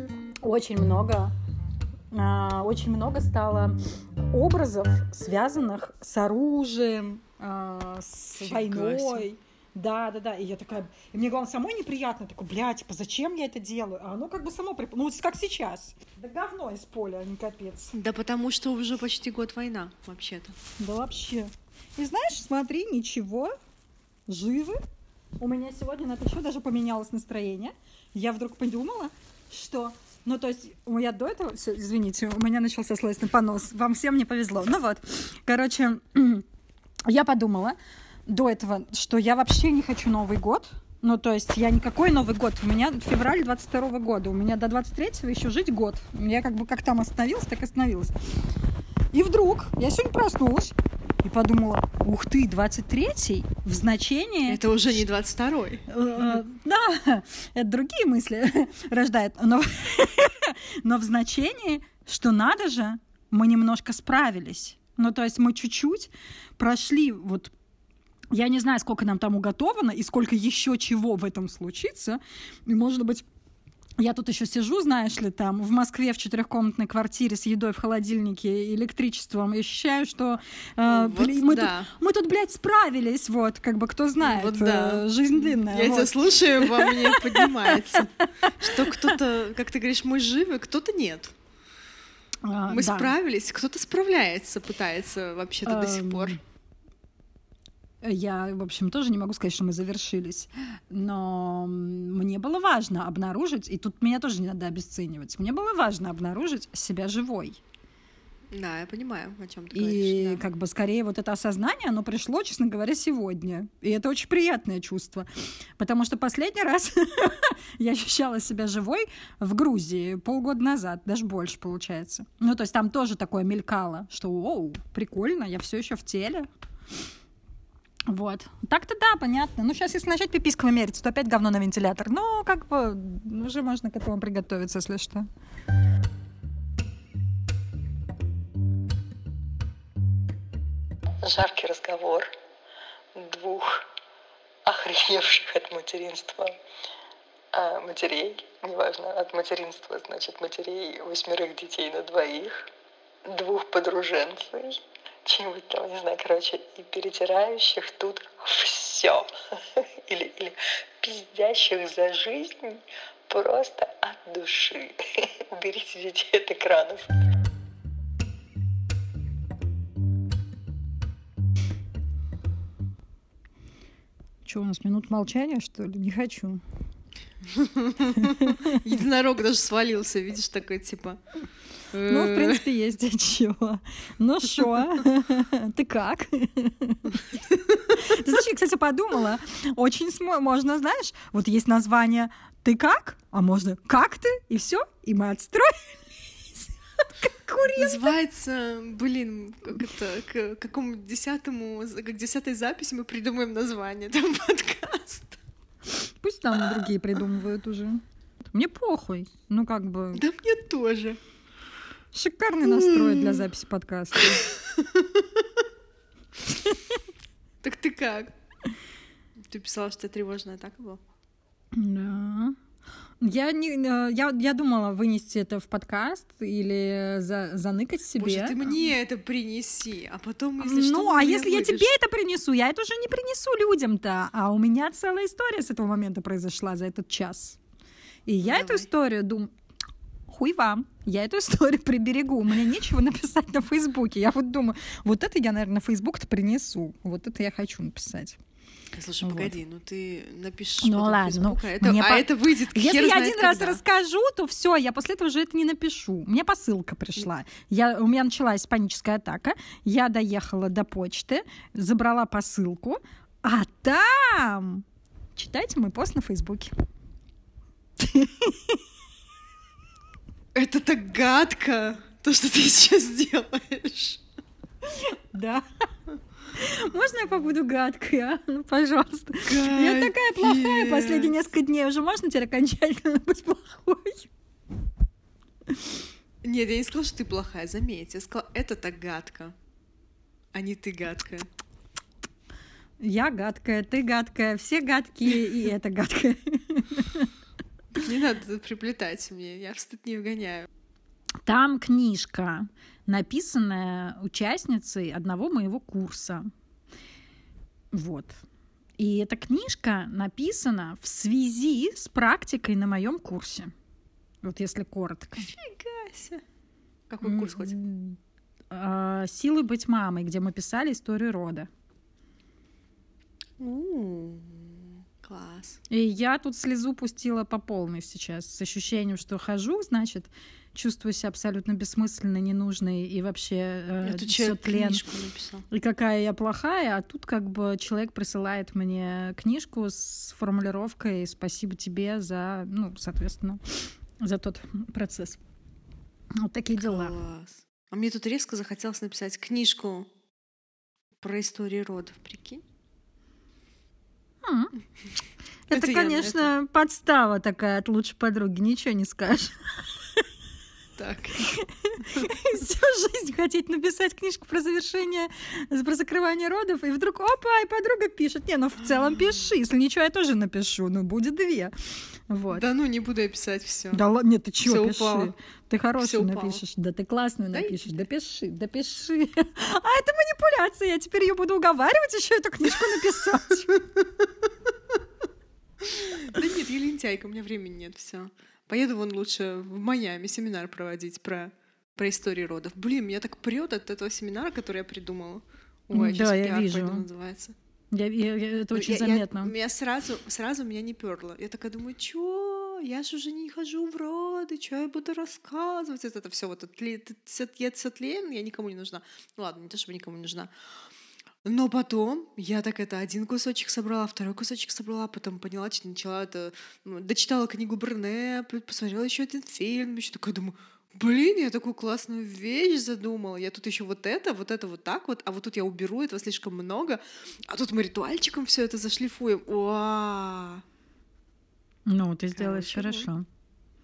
очень много а, очень много стало образов, связанных с оружием, а, с Фига войной. Да, да, да. И я такая, и мне главное самой неприятно, такой, блядь, типа, зачем я это делаю? А оно как бы само, прип... ну вот как сейчас. Да говно из поля, не капец. Да потому что уже почти год война, вообще-то. Да вообще. И знаешь, смотри, ничего, живы. У меня сегодня на это еще даже поменялось настроение. Я вдруг подумала, что ну, то есть, меня до этого... Все, извините, у меня начался словесный понос. Вам всем не повезло. Ну вот, короче, я подумала до этого, что я вообще не хочу Новый год. Ну, то есть, я никакой Новый год. У меня февраль 22 года. У меня до 23-го еще жить год. Я как бы как там остановилась, так остановилась. И вдруг я сегодня проснулась, подумала, ух ты, 23-й в значении... Это уже не 22-й. Э, да, это другие мысли рождает. Но, но в значении, что надо же, мы немножко справились. Ну, то есть мы чуть-чуть прошли вот я не знаю, сколько нам там уготовано и сколько еще чего в этом случится. И, может быть, я тут еще сижу, знаешь ли, там в Москве в четырехкомнатной квартире с едой в холодильнике, электричеством, и ощущаю, что э, вот, мы, да. тут, мы тут, блядь, справились, вот, как бы кто знает, вот, да. э, жизнь длинная. Я вот. тебя слушаю, во мне поднимается, что кто-то, как ты говоришь, мы живы, кто-то нет. А, мы справились, кто-то справляется, пытается вообще-то до сих пор. Я, в общем, тоже не могу сказать, что мы завершились, но мне было важно обнаружить, и тут меня тоже не надо обесценивать, мне было важно обнаружить себя живой. Да, я понимаю, о чем ты и говоришь. И да. как бы скорее вот это осознание, оно пришло, честно говоря, сегодня. И это очень приятное чувство. Потому что последний раз я ощущала себя живой в Грузии полгода назад, даже больше получается. Ну, то есть там тоже такое мелькало, что, оу, прикольно, я все еще в теле. Вот. Так-то да, понятно. Ну, сейчас, если начать пиписками мерить, то опять говно на вентилятор. Ну, как бы, уже можно к этому приготовиться, если что. Жаркий разговор двух охреневших от материнства а, матерей, неважно, от материнства, значит, матерей восьмерых детей на двоих, двух подруженцев, чем-нибудь там, не знаю, короче, и перетирающих тут все. Или, или пиздящих за жизнь просто от души. Уберите детей от экранов. Что у нас, минут молчания, что ли? Не хочу. Единорог даже свалился, видишь, такой типа. Ну, в принципе, есть от чего. Ну что, ты как? Ты знаешь, я, кстати, подумала, очень можно, знаешь, вот есть название «Ты как?», а можно «Как ты?» и все, и мы отстроились. Называется, блин, как это, к какому десятому, к десятой записи мы придумаем название там подкаст. Пусть там другие придумывают уже. Мне похуй. Ну, как бы... Да мне тоже. Шикарный настрой для записи подкаста. Так ты как? Ты писала, что тревожная атака была? Да. Я, не, э, я, я думала вынести это в подкаст или за, заныкать себе. Боже, ты мне это принеси, а потом, если что, Ну, а если я тебе это принесу, я это уже не принесу людям-то. А у меня целая история с этого момента произошла за этот час. И ну, я давай. эту историю думаю, хуй вам, я эту историю приберегу, мне нечего написать на Фейсбуке. Я вот думаю, вот это я, наверное, на Фейсбук-то принесу, вот это я хочу написать. Слушай, вот. погоди, ну ты напишешь ну, ладно, ну, а, это, а по... это выйдет Если я один когда. раз расскажу, то все, я после этого уже это не напишу. Мне посылка пришла. Я, у меня началась паническая атака. Я доехала до почты, забрала посылку, а там... Читайте мой пост на Фейсбуке. Это так гадко, то, что ты сейчас делаешь. Да. Можно я побуду гадкой, а? Ну, пожалуйста. Капец. Я такая плохая последние несколько дней. Уже можно теперь окончательно быть плохой? Нет, я не сказала, что ты плохая, заметь. Я сказала, это так гадко, а не ты гадкая. Я гадкая, ты гадкая, все гадкие, и это гадкая. Не надо приплетать мне, я в стыд не вгоняю. Там книжка, написанная участницей одного моего курса. Вот. И эта книжка написана в связи с практикой на моем курсе. Вот если коротко. Фига себе. Какой курс хоть? А, Силы быть мамой, где мы писали историю рода. Класс. И я тут слезу пустила по полной сейчас, с ощущением, что хожу, значит, чувствую себя абсолютно бессмысленной, ненужной и вообще э, Это все тлен. И какая я плохая, а тут как бы человек присылает мне книжку с формулировкой «Спасибо тебе за, ну, соответственно, за тот процесс». Вот такие дела. Класс. А мне тут резко захотелось написать книжку про историю родов, прикинь? Это, конечно, подстава такая от лучшей подруги, ничего не скажешь. Так. Всю жизнь хотеть написать книжку про завершение, про закрывание родов, и вдруг, опа, и подруга пишет. Не, ну в целом пиши, если ничего, я тоже напишу, ну будет две. Вот. Да ну, не буду я писать все. Да ладно, нет, ты чего, пиши. Упало. Ты хорошую напишешь, да ты классную да напишешь, да пиши, да пиши. А это манипуляция, я теперь ее буду уговаривать еще эту книжку написать. Да нет, я лентяйка, у меня времени нет, все. Поеду вон лучше в Майами семинар проводить про, про историю родов. Блин, меня так прет от этого семинара, который я придумала. Ой, да, я вижу. называется. Я, я, я, это очень я, заметно. Я, меня сразу, сразу меня не перло. Я такая думаю, чё? Я же уже не хожу в роды, что я буду рассказывать? Это, это все вот это, это, я сотлен, я никому не нужна. Ну ладно, не то чтобы никому не нужна. Но потом я так это один кусочек собрала, второй кусочек собрала, потом поняла, что начала это, ну, дочитала книгу Берне, посмотрела еще один фильм, еще такая думаю, блин, я такую классную вещь задумала, я тут еще вот это, вот это вот так вот, а вот тут я уберу, этого слишком много, а тут мы ритуальчиком все это зашлифуем. Уа! Ну, ты сделаешь Короче, хорошо.